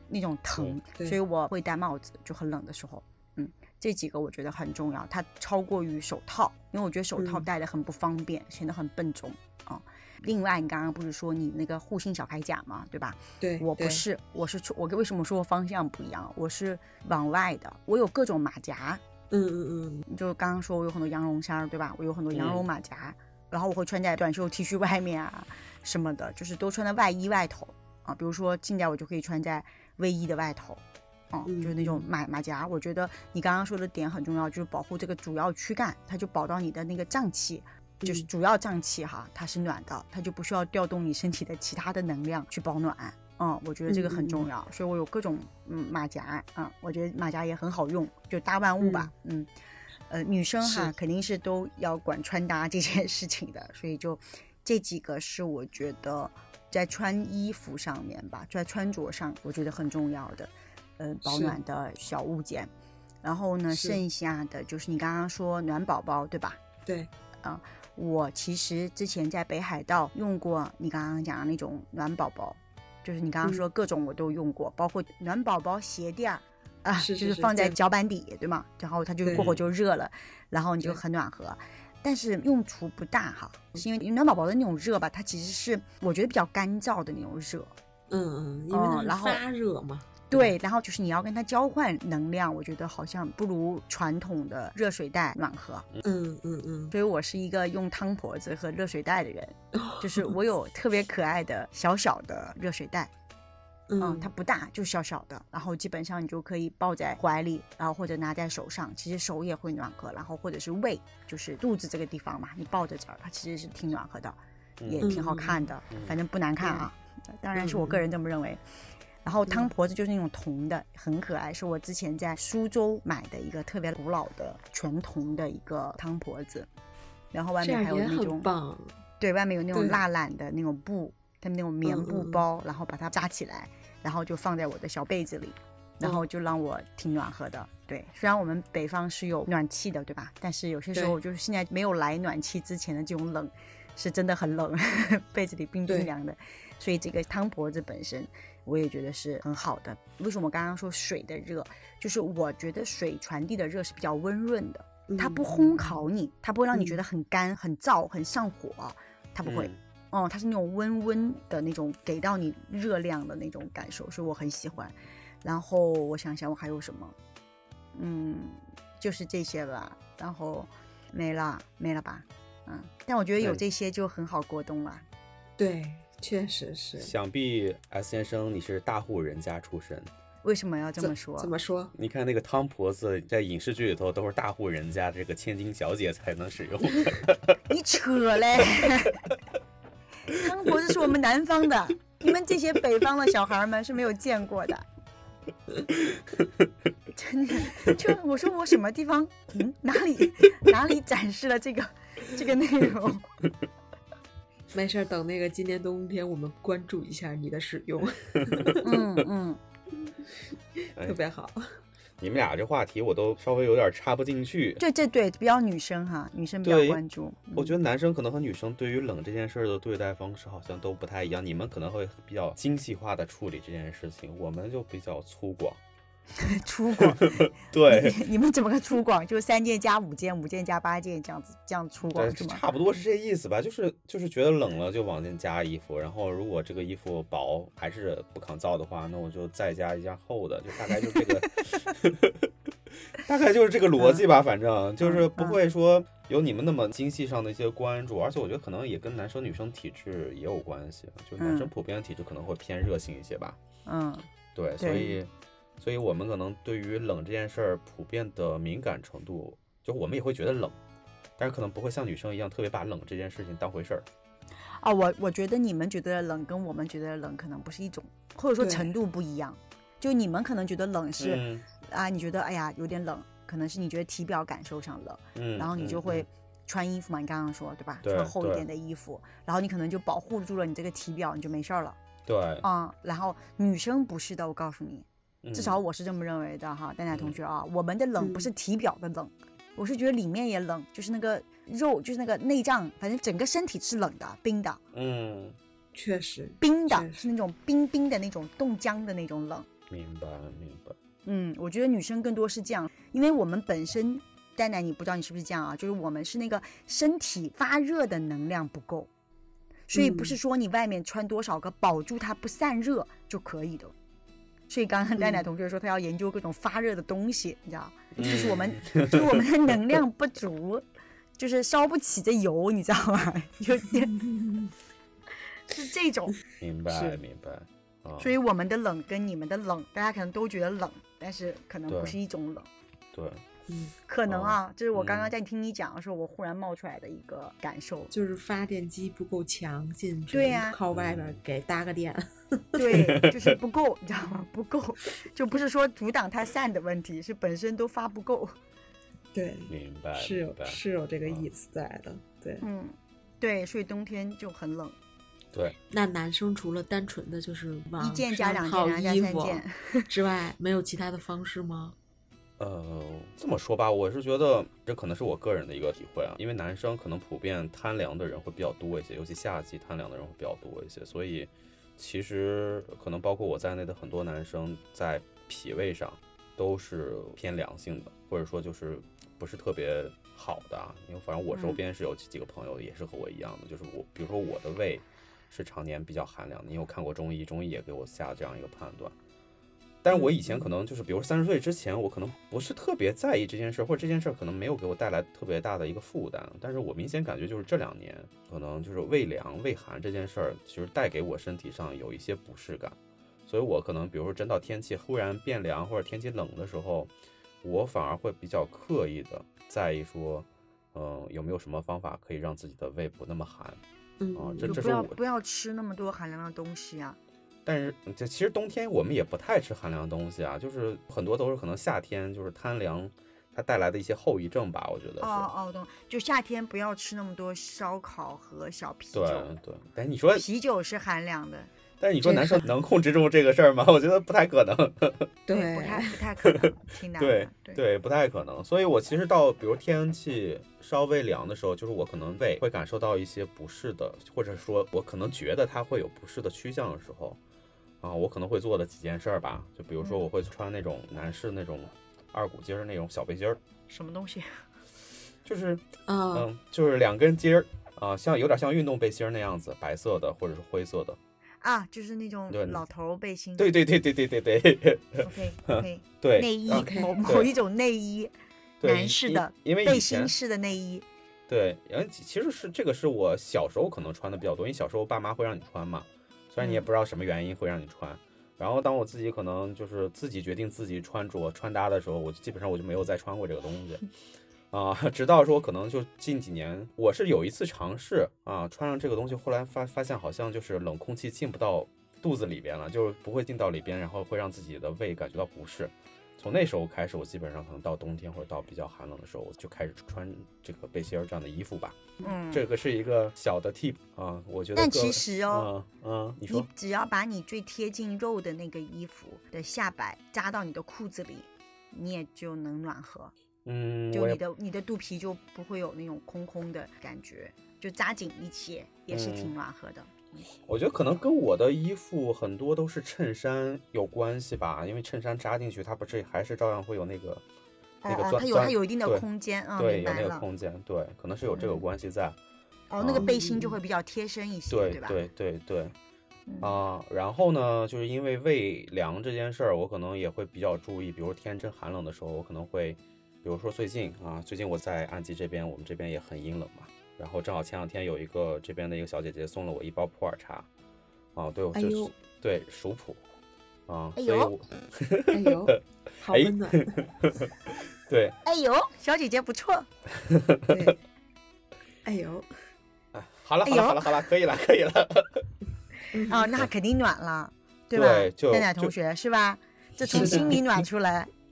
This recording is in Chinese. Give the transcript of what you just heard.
那种疼，对所以我会戴帽子，就很冷的时候。嗯，这几个我觉得很重要，它超过于手套，因为我觉得手套嗯戴的很不方便，显得很笨重啊。另外，你刚刚不是说你那个护心小铠甲嘛，对吧？对，我不对，是，我是出我为什么说我方向不一样？我是往外的，我有各种马甲，嗯嗯你就刚刚说我有很多羊绒衫儿，对吧？我有很多羊绒马甲，然后我会穿在短袖 T 恤外面啊什么的，就是都穿在外衣外头啊。比如说近代我就可以穿在卫衣的外头，啊，嗯就是那种马马甲。我觉得你刚刚说的点很重要，就是保护这个主要躯干，它就保到你的那个脏器。就是嗯主要脏器哈，它是暖的，它就不需要调动你身体的其他的能量去保暖。嗯，我觉得这个很重要，所以我有各种嗯马甲，嗯，我觉得马甲也很好用，就搭万物吧，嗯，呃，女生哈是肯定是都要管穿搭这件事情的，所以就这几个是我觉得在穿衣服上面吧，在穿着上我觉得很重要的，呃，保是暖的小物件。然后呢，是剩下的就是你刚刚说暖宝宝对吧？嗯，对，我其实之前在北海道用过你刚刚讲的那种暖宝宝，就是你嗯刚刚说各种我都用过，包括暖宝宝鞋垫儿啊，是是就是是放在对脚板底，对吗？然后它就对过会儿就热了，然后你就对很暖和。但是用处不大哈，是因为暖宝宝的那种热吧，它其实是我觉得比较干燥的那种热，嗯嗯，因哦为它然是后发热嘛，对，然后就是你要跟它交换能量，我觉得好像不如传统的热水袋暖和。嗯嗯嗯，所以我是一个用汤婆子和热水袋的人，就是我有特别可爱的小小的热水袋，嗯，它不大，就小小的，然后基本上你就可以抱在怀里，然后或者拿在手上，其实手也会暖和，然后或者是胃，就是肚子这个地方嘛，你抱着这儿，它其实是挺暖和的，也嗯挺好看的，嗯反正不难看啊，嗯当然是我个人这么认为。然后汤婆子就是那种铜的，很可爱，是我之前在苏州买的一个特别古老的全铜的一个汤婆子，然后外这面还样有也那种很棒，对，外面有那种对蜡染的那种布，他们那种棉嗯布嗯包，然后把它扎起来，然后就放在我的小被子里，然嗯后就让我挺暖和的。对，虽然我们北方是有暖气的，对吧？但是有些时候就对是现在没有来暖气之前的这种冷，是真的很冷， 被子里冰冰对凉的。所以这个汤婆子本身，我也觉得是很好的。为什么我刚刚说水的热，就是我觉得水传递的热是比较温润的。它不烘烘烤你，它不会让你觉嗯得很干、很燥、很上火，它不会。嗯哦、它是那种温温的那种，给到你热量的那种感受，所以我很喜欢。然后我想想，我还有什么？嗯，就是这些吧。然后没了，没了吧？嗯，但我觉得有对这些就很好过冬了。对，确实是。想必 S 先生你是大户人家出身，为什么要这么说？怎么说？你看那个汤婆子在影视剧里头都是大户人家这个千金小姐才能使用的， 你扯嘞！汤婆子是我们南方的，你们这些北方的小孩儿们是没有见过的。真的，就我说我什么地方，嗯，哪里哪里展示了这个这个内容？没事儿，等那个今年冬天我们关注一下你的使用， 嗯嗯，哎 特别好。你们俩这话题我都稍微有点插不进去。对这对比较女生哈，女生比较对关 注。我觉得得男生可能和女生对于冷这件事儿的对待方式好像都不太一样，你们可能会比较精细化的处理这件事情，我们就比较粗犷。出广， 对， 你们怎么个出广？就三件加五件，五件加八件这样子，这样出广对，是吗？差不多是这意思吧，就是就是觉得冷了就往进加衣服，然后如果这个衣服薄还是不抗造的话，那我就再加一件厚的，就大概就是这个， 大概就是这个逻辑吧，嗯反正就是不会说有你们那么精细上的一些关注，而且我觉得可能也跟男生女生体质也有关系，啊就男生嗯普遍的体质可能会偏热性一些吧，嗯，对，所对以所以我们可能对于冷这件事儿普遍的敏感程度，就我们也会觉得冷，但是可能不会像女生一样特别把冷这件事情当回事儿。哦，我我觉得你们觉得冷跟我们觉得冷可能不是一种，或者说对程度不一样。就你们可能觉得冷是、嗯啊，你觉得哎呀有点冷，可能是你觉得体表感受上冷，嗯，然后你就嗯会穿衣服嘛，你刚刚说对吧？对穿厚一对点的衣服，然后你可能就保护住了你这个体表，你就没事儿了对，啊、然后女生不是的，我告诉你，至少我是这么认为的哈，蛋蛋同嗯学啊，我们的冷不嗯是体表的冷，我是觉得里面也冷，就是那个肉，就是那个内脏，反正整个身体是冷的、冰的。嗯确实，冰的确，实是那种冰冰的那种冻僵的那种冷。明白明白。嗯，我觉得女生更多是这样，因为我们本身，蛋蛋，你不知道你是不是这样啊？就是我们是那个身体发热的能量不够，所以不是说你外面穿多少个保住它不散热就可以的。所以刚刚蛋蛋同学说他要研究各种发热的东西，你知道，就是我们就是我们的能量不足，就是烧不起这油，你知道吗？ 就是是这种，明白明白。啊所以我们的冷跟你们的冷，大家可能都觉得冷，但是可能不对是一种冷。对，嗯，。可能啊，这是我刚刚嗯在听你讲的时候，我忽然冒出来的一个感受 就是发电机不够强劲，只对能呀靠外嗯边给搭个电。对，就是不够， 你知道吗？不够，就不是说阻挡它散的问题，是本身都发不够。对，明白 是明有白。是有这个啊意思在的。对，嗯，对，所以冬天就很冷，对，那男生除了单纯的啊就是往一件加上两套件，两衣件加三服件。 之外，没有其他的方式吗？呃，这么说吧，我是觉得这可能是我个人的一个体会啊，因为男生可能普遍贪凉的人会比较多一些，尤其夏季贪凉的人会比较多一些，所以其实可能包括我在内的很多男生在脾胃上都是偏凉性的，或者说就是不是特别好的啊。因为反正我周嗯边是有几个朋友也是和我一样的，就是我，比如说我的胃是常年比较寒凉的，因为我看过中医，中医也给我下这样一个判断。但是我以前可能就是，比如三十岁之前，我可能不是特别在意这件事儿，或者这件事儿可能没有给我带来特别大的一个负担。但是我明显感觉就是这两年，可能就是胃凉、胃寒这件事儿，其实带给我身体上有一些不适感。所以我可能比如说真到天气忽然变凉或者天气冷的时候，我反而会比较刻意的在意说，嗯，有没有什么方法可以让自己的胃不那么寒？嗯，啊这就这是不要我不要吃那么多含量的东西啊。但是这其实冬天我们也不太吃寒凉的东西啊，就是很多都是可能夏天就是贪凉，它带来的一些后遗症吧，我觉得是。哦哦，我懂。就夏天不要吃那么多烧烤和小啤对酒，对，但是你说，啤酒是寒凉的，但 是你说这男生是能控制住这个事儿吗？我觉得不太可能。 不太不太可能，挺难对的。对对，不太可能。所以我其实到比如天气稍微凉的时候，就是我可能胃会感受到一些不适的，或者说我可能觉得它会有不适的趋向的时候，啊，我可能会做的几件事儿吧，就比如说嗯我会穿那种男士那种二股筋儿那种小背心儿，什么东西？就是哦啊，嗯，就是两根筋儿啊，像有点像运动背心儿那样子，白色的或者是灰色的。啊，就是那种对老头儿背心。对对对对对对对 ，OK OK。对，内衣啊 OK 某某对一种内衣，对男士的因因为背以前心式的内衣。对，然后其其实是这个是我小时候可能穿的比较多，因为小时候爸妈会让你穿嘛，虽然你也嗯不知道什么原因会让你穿。然后当我自己可能就是自己决定自己穿着穿搭的时候，我就基本上我就没有再穿过这个东西啊，直到说可能就近几年，我是有一次尝试啊穿上这个东西，后来发发现好像就是冷空气进不到肚子里边了，就是不会进到里边，然后会让自己的胃感觉到不适。从那时候开始，我基本上可能到冬天或者到比较寒冷的时候，我就开始穿这个背心儿这样的衣服吧。嗯，这个是一个小的 tip 啊，我觉得各。但其实哦，嗯嗯，你你说只要把你最贴近肉的那个衣服的下摆扎到你的裤子里，你也就能暖和，嗯，就我你也的你的肚皮就不会有那种空空的感觉，就扎紧一些也是挺嗯暖和的。哦我觉得可能跟我的衣服很多都是衬衫有关系吧，因为衬衫扎进去，它不是还是照样会有那个那个哦哦，钻它有钻它有一定的对空间，嗯，对明有白那个了。空间，对，可能是有这个嗯关系在。哦，那个啊嗯背心就会比较贴身一些，对吧？对对对嗯啊，然后呢，就是因为胃凉这件事儿，我可能也会比较注意，比如天真寒冷的时候，我可能会，比如说最近啊，最近我在安吉这边，我们这边也很阴冷嘛，然后正好前两天有一个这边的一个小姐姐送了我一包普洱茶，啊，对，我哎就呦是对熟普。啊，哎所以呦我哎 呦，好哎温暖。对，哎呦，小姐姐不错，哦对， 哎呦，哎好了哎好了呦好了好了，可以了可以了，嗯啊，那肯定暖了，对吧嗯对？就蛋奶就同学是吧？这从是的心里暖 出来，